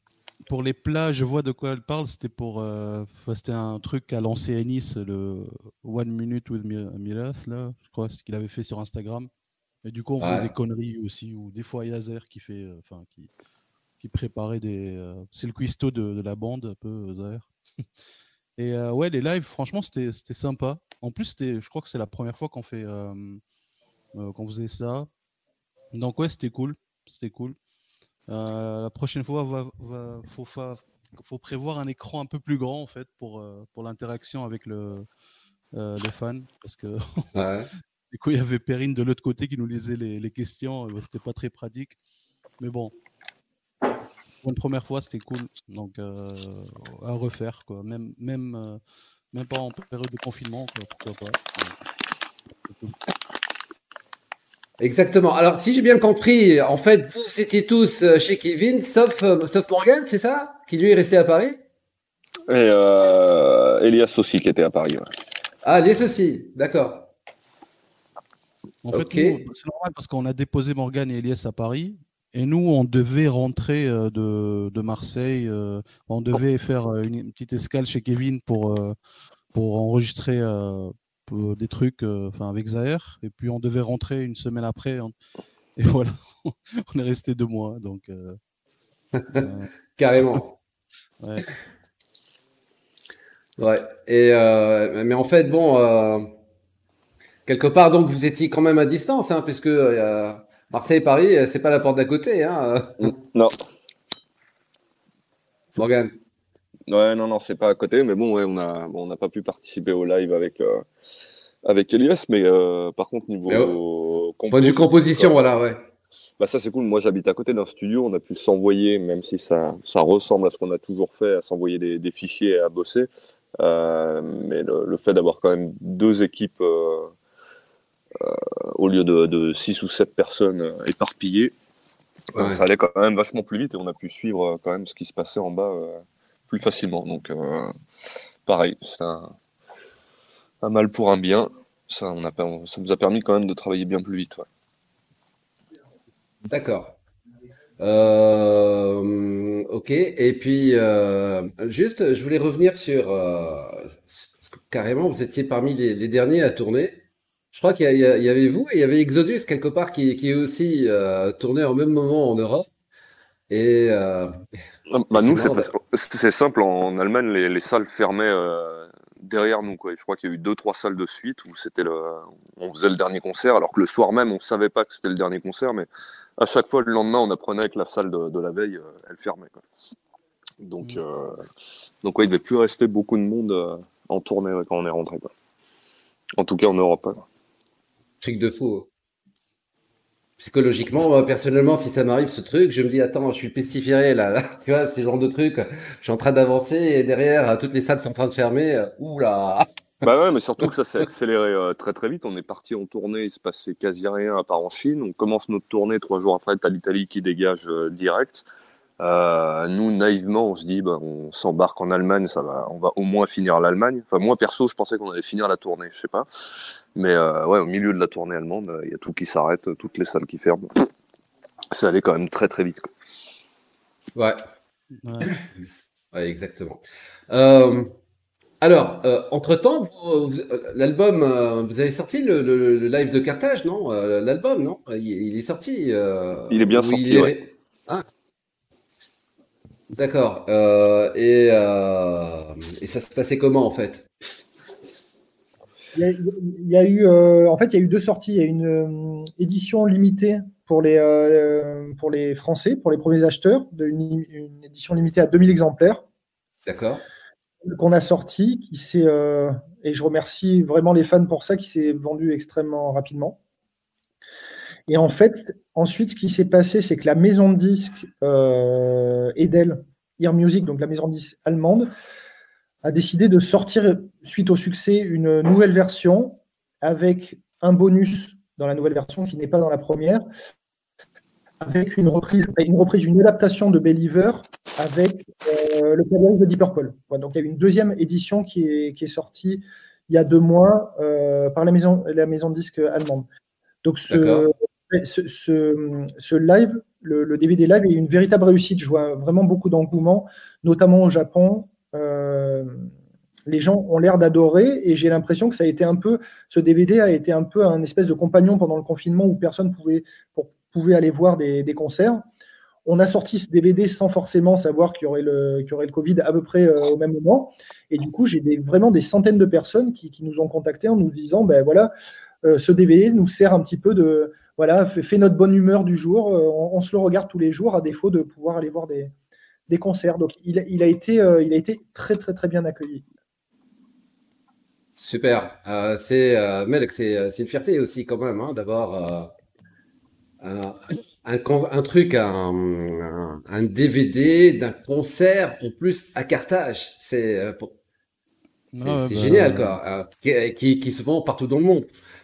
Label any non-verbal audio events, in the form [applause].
pour les plats, je vois de quoi elle parle. C'était pour, euh, c'était un truc qu'a lancé Ennis, le One Minute with Mi- Mirath, là, je crois, ce qu'il avait fait sur Instagram. Et du coup, on Ouais. des conneries aussi, ou des fois Yazer qui fait, euh, enfin, qui, qui préparait des. euh, c'est le cuistot de, de la bande, un peu, Zaher. [laughs] Et ouais, les lives, franchement, c'était c'était sympa. En plus, c'était, je crois que c'est la première fois qu'on fait, qu'on faisait ça. Donc ouais, c'était cool, c'était cool. Euh, la prochaine fois, va, va- faut, fa- faut prévoir un écran un peu plus grand en fait pour, euh, pour l'interaction avec le, euh, les fans, parce que Ouais. [laughs] du coup il y avait Perrine de l'autre côté qui nous lisait les, les questions, c'était pas très pratique. Mais bon, pour une première fois, c'était cool, donc euh, à refaire quoi. Même même même pas en période de confinement, quoi, pourquoi pas. Exactement. Alors, si j'ai bien compris, en fait, vous étiez tous euh, chez Kevin, sauf, euh, sauf Morgan, c'est ça? Qui lui est resté à Paris? Et euh, Elias aussi qui était à Paris. ouais. Ah, les aussi, d'accord. En Ok. fait, c'est normal parce qu'on a déposé Morgan et Elias à Paris. Et nous, on devait rentrer de, de Marseille. euh, on devait faire une, une petite escale chez Kevin pour, pour enregistrer euh, des trucs euh, enfin, avec Zahir. Et puis, on devait rentrer une semaine après. Et [laughs] voilà, on est resté deux mois. Donc, euh, euh, [laughs] Carrément. ouais. Ouais. Et euh, mais en fait, bon, euh, quelque part, donc vous étiez quand même à distance, hein, puisque euh, Marseille Paris, euh, c'est pas la porte d'à côté, hein, euh, Non, Morgan. Ouais, non, non, c'est pas à côté, mais bon, ouais, on a, bon, on n'a pas pu participer au live avec, euh, avec Elias, mais euh, par contre, niveau compos, de vue composition, voilà, ouais. Bah ça c'est cool. Moi j'habite à côté d'un studio. On a pu s'envoyer, même si ça, ça ressemble à ce qu'on a toujours fait, à s'envoyer des, des fichiers et à bosser. Euh, mais le, le fait d'avoir quand même deux équipes au lieu de, de six ou sept personnes éparpillées, Ouais. ça allait quand même vachement plus vite et on a pu suivre quand même ce qui se passait en bas plus facilement. Donc euh, pareil, c'est un, mal pour un bien. Ça, on a, ça nous a permis quand même de travailler bien plus vite. D'accord. Euh, ok. Et puis, euh, juste, je voulais revenir sur, carrément, vous étiez parmi les, derniers à tourner. Je crois qu'il y, y avait vous et il y avait Exodus quelque part qui, qui est aussi tourné en même moment en Europe. Et euh, Ah, Bah, nous, c'est simple. En Allemagne, les, les salles fermaient euh, derrière nous. Quoi. Et je crois qu'il y a eu deux, trois salles de suite où c'était le, on faisait le dernier concert, alors que le soir même, on savait pas que c'était le dernier concert, mais à chaque fois, le lendemain, on apprenait que la salle de, de la veille, euh, elle fermait. Quoi. Donc, Mm. euh, donc ouais, il devait plus rester beaucoup de monde en tournée ouais, quand on est rentré. Quoi. En tout cas, en Europe. ouais. truc de fou. Psychologiquement, moi, personnellement, si ça m'arrive ce truc, je me dis, attends, je suis pestiféré là, [laughs] tu vois, ce genre de truc. Je suis en train d'avancer et derrière, euh, toutes les salles sont en train de fermer. Oula! [laughs] Bah ouais, mais surtout que ça s'est accéléré euh, très très vite. On est parti en tournée, il se passait quasi rien à part en Chine. On commence notre tournée trois jours après, t'as l'Italie qui dégage euh, direct. Euh, nous, naïvement, on se dit, bah, on s'embarque en Allemagne, ça va, on va au moins finir l'Allemagne. Enfin, moi perso, je pensais qu'on allait finir la tournée, je sais pas. Mais euh, ouais, au milieu de la tournée allemande, euh, il y a tout qui s'arrête, toutes les salles qui ferment. Ça allait quand même très très vite. quoi. Ouais. Ouais. Ouais, exactement. Euh, alors, euh, entre-temps, vous- vous- l'album, euh, vous avez sorti le, le- le live de Carthage, non? Euh, l'album, non? Il, il est sorti. euh, Il est bien sorti, il est- ouais. Ah. D'accord. Euh, et, euh, et ça se passait comment en fait? Il y a, il y a eu, euh, en fait, il y a eu deux sorties. Il y a une édition limitée pour les, pour les Français, pour les premiers acheteurs, de une, une édition limitée à 2000 exemplaires D'accord. qu'on a sorti, qui s'est, et je remercie vraiment les fans pour ça, qui s'est vendu extrêmement rapidement. Et en fait, ensuite, ce qui s'est passé, c'est que la maison de disques euh, Edel, Ear Music, donc la maison de disques allemande, a décidé de sortir, suite au succès, une nouvelle version avec un bonus dans la nouvelle version qui n'est pas dans la première, avec une reprise, une reprise, une adaptation de Believer avec euh, le playlist de Deep Purple. Donc il y a une deuxième édition qui est, qui est sortie il y a deux mois euh, par la maison, la maison de disques allemande. Donc ce. Ce, live, le, DVD live est une véritable réussite. Je vois vraiment beaucoup d'engouement, notamment au Japon. Euh, les gens ont l'air d'adorer et j'ai l'impression que ça a été un peu, ce DVD a été un peu un espèce de compagnon pendant le confinement où personne pouvait, pouvait aller voir des, concerts. On a sorti ce DVD sans forcément savoir qu'il y aurait le, qu'il y aurait le Covid à peu près euh, au même moment. Et du coup, j'ai vraiment des centaines de personnes qui, qui nous ont contactés en nous disant, ben voilà, euh, ce DVD nous sert un petit peu de, voilà, fait, fait notre bonne humeur du jour. Euh, on, on se le regarde tous les jours à défaut de pouvoir aller voir des, des concerts. Donc, il, a- il a été, euh, il a été très, très, très bien accueilli. Super. Euh, c'est euh, c'est c'est une fierté aussi quand même hein, d'avoir euh, un, truc, un, DVD d'un concert en plus à Carthage. C'est euh, c'est bah, génial quoi, euh, qui, qui, qui se vend partout dans le monde.